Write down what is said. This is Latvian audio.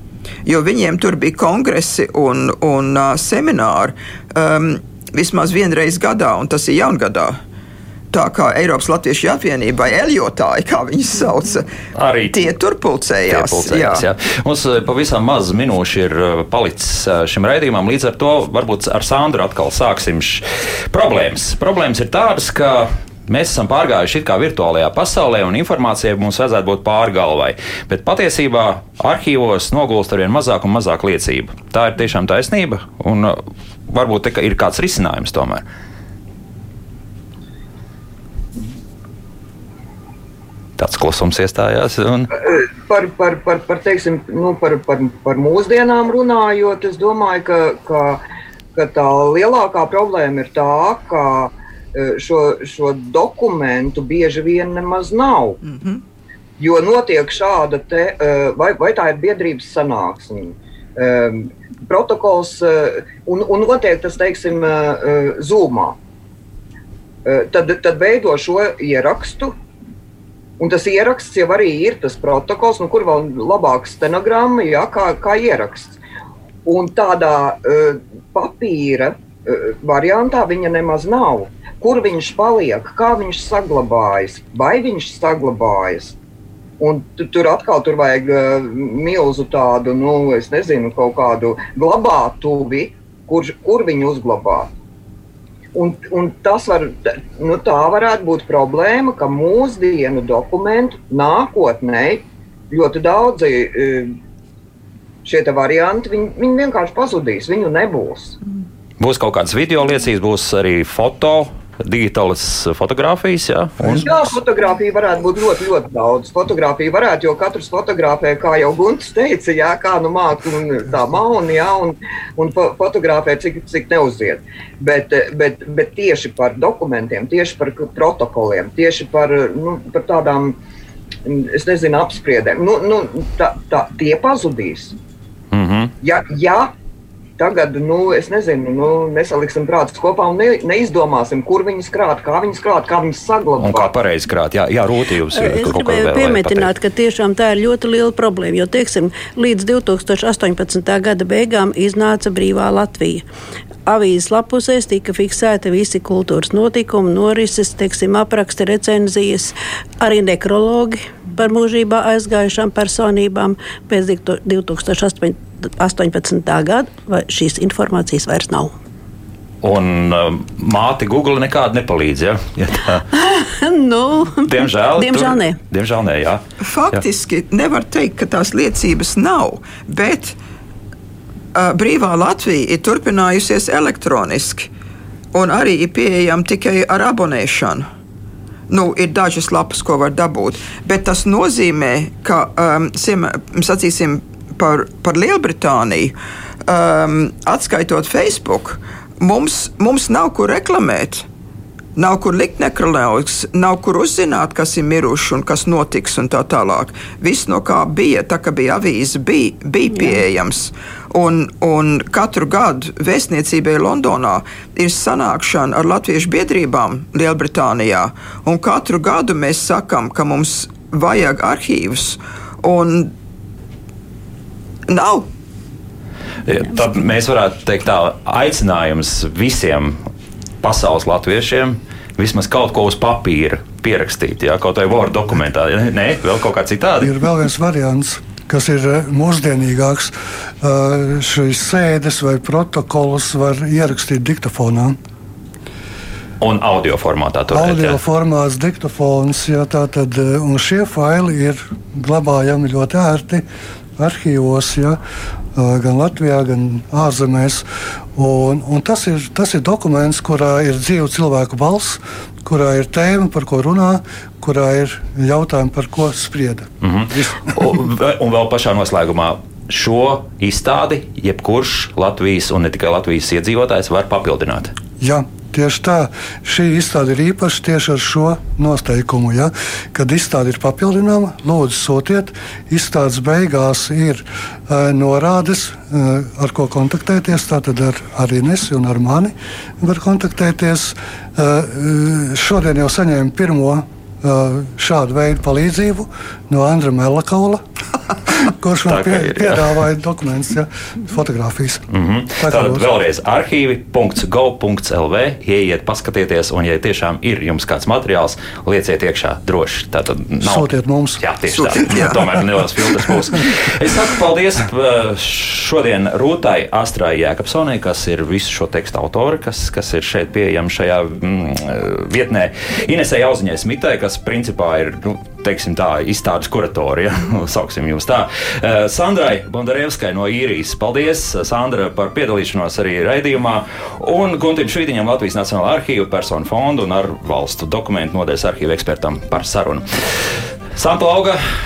jo viņiem tur bija kongresi un, un uh, semināri um, vismaz vienreiz gadā, un tas ir jaungadā. Tā kā Eiropas Latviešu apvienība vai Eljotāji, kā viņas sauca, arī tie tur pulcējās. Tie pulcējās jā. Jā. Mums pavisam maz minūšu ir palicis šim raidījumam, līdz ar to varbūt ar Sandru atkal sāksim problēmas. Problēmas ir tādas, ka Mēs esam pārgājuši it kā virtuālajā pasaulē, un informācija mums vajadzētu būt pārgalvai. Bet patiesībā arhīvos nogulst ar vien mazāk un mazāk liecību. Tā ir tiešām taisnība, un uh, varbūt ir kāds risinājums tomēr. Tāds klusums iestājās. Un... Par, par, par, par, teiksim, nu, par, par, par mūsdienām runājot, es domāju, ka, ka, ka tā lielākā problēma ir tā, ka šo, šo dokumentu bieži vien nemaz nav. Mm -hmm. Jo notiek šāda, te, eh, vai, vai tā ir biedrības sanāksme, ehm, protokols, eh, un, un notiek tas, teiksim, zūmā. Tad, tad veido šo ierakstu, Un tas ieraksts jau arī ir tas protokols, nu, kur vēl labāka stenogramma, jā, kā, kā ieraksts. Un tādā uh, papīra variantā viņa nemaz nav. Kur viņš paliek, kā viņš saglabājas, vai viņš saglabājas. Un tur atkal tur vajag uh, milzu tādu, nu, es nezinu, kaut kādu glabātuvi, kur, kur viņu uzglabāt. Un, un tas var, nu, tā varētu būt problēma, ka mūsdienu dokumentu nākotnē ļoti daudzi uh, šie varianti, viņi, viņi vienkārši pazudīs, viņu nebūs. Būs kaut kādas video liecības, būs arī foto digitālas fotogrāfijas. Jā, un... jā fotografija varētu būt ļoti, ļoti daudz. Fotografija varētu, jo katrs fotografē, kā jau Gunts teica, jā, kā nu māca tā mauni, jā, un, un fotografē, cik, cik neuziet. Bet, bet, bet tieši par dokumentiem, tieši par protokoliem, tieši par, nu, par tādām, es nezinu, apspriedēm, nu, nu, tā, tā, tie pazudīs. Mm -hmm. ja, ja Tagad, nu, es nezinu, nu, nesaliksim prātus kopā un ne, neizdomāsim, kur viņas krāt, kā viņas krāt, kā viņas saglabāt. Un kā pareizi krāt, jā, jā rūtījums ir. Es gribēju piemetināt, ka tiešām tā ir ļoti liela problēma, jo, teiksim, līdz 2018. gada beigām iznāca brīvā Latvija. Avīzes lapusēs tika fiksēti visi kultūras notikumi, norises, teiksim, apraksti, recenzijas, arī nekrologi par mūžībā aizgājušām personībām pēc 2018. 18. gada, vai šīs informācijas vairs nav. Un uh, māte Google nekādu nepalīdz. Ja? Ja tā... nu, diemžēl, diemžēl, tur, nē. diemžēl nē. Jā. Faktiski jā. nevar teikt, ka tās liecības nav. Bet uh, brīvā Latvija ir turpinājusies elektroniski un arī ir pieejama tikai ar abonēšanu. Nu, ir dažas lapas, ko var dabūt, bet tas nozīmē, ka, um, sacīsim, par, par Lielbritāniju, um, atskaitot Facebook, mums, mums nav kur reklamēt. Nav kur likt nekroloģis, nav kur uzzināt, kas ir miruši un kas notiks un tā tālāk. Viss, no kā bija, tā kā bija avīze, bija, bija pieejams. Un, un katru gadu vēstniecībai Londonā ir sanākšana ar latviešu biedrībām Lielbritānijā. Un katru gadu mēs sakām, ka mums vajag arhīvus. Un Nav. Tad mēs varētu teikt, tā aicinājums visiem pasaules latviešiem vismaz kaut ko uz papīra pierakstīt, jā, kaut vai Word dokumentā. Nē, vēl kaut kā citādi. Ir vēl viens variants. Kas ir eh, mūsdienīgāks, uh, šīs sēdes vai protokolus var ierakstīt diktafonā. Un audio formātā tur ir. Audio formāts, diktafons, jā, tā tad, eh, un šie faili ir glabājami ļoti ērti arhīvos, ja, gan Latvijā, gan ārzemēs. Un, un tas, ir, tas ir dokuments, kurā ir dzīva cilvēku balss, kurā ir tēma, par ko runā, kurā ir jautājumi, par ko sprieda. Mm -hmm. un, vēl pašā noslēgumā. Šo izstādi jebkurš Latvijas un ne tikai Latvijas iedzīvotājs var papildināt. Jā, Tieši tā, šī izstāde ir īpaša tieši ar šo noteikumu. Ja? Kad izstāde ir papildināma, lūdzu, sūtiet. Izstādes beigās ir uh, norādes, uh, ar ko kontaktēties. Tātad ar, ar Inesu un ar mani var kontaktēties. Uh, šodien jau saņēmu pirmo šādu veidu palīdzību no Andra Melakaula. kurš man pie, piedāvāja dokumentus, ja, fotografijas. Mm -hmm. Tā Tātad vēlreiz arhīvi.gov.lv ieiet, paskatieties, un, ja tiešām ir jums kāds materiāls, lieciet iekšā droši. Tātad nav... Sūtiet mums. Jā, tieši Sūtiet, tā. Jā. Tomēr neliels filtrs būs. Es saku paldies šodien Rūtai Astrai Jēkabsonai, kas ir visu šo tekstu autori, kas, kas ir šeit pieejama šajā mm, vietnē. Inesē Jauziņai Smitai, kas principā ir nu, teiksim, tā, izstādes kuratori, ja? sauksim jūs tā. Eh, Sandrai Bondarevskai no īrijas. Paldies, Sandra, par piedalīšanos arī raidījumā. Un Guntim Švītiņam Latvijas Nacionālā arhīva personu fondu un ar valstu dokumentu nodeļas arhīva ekspertam par sarunu. Sampa auga.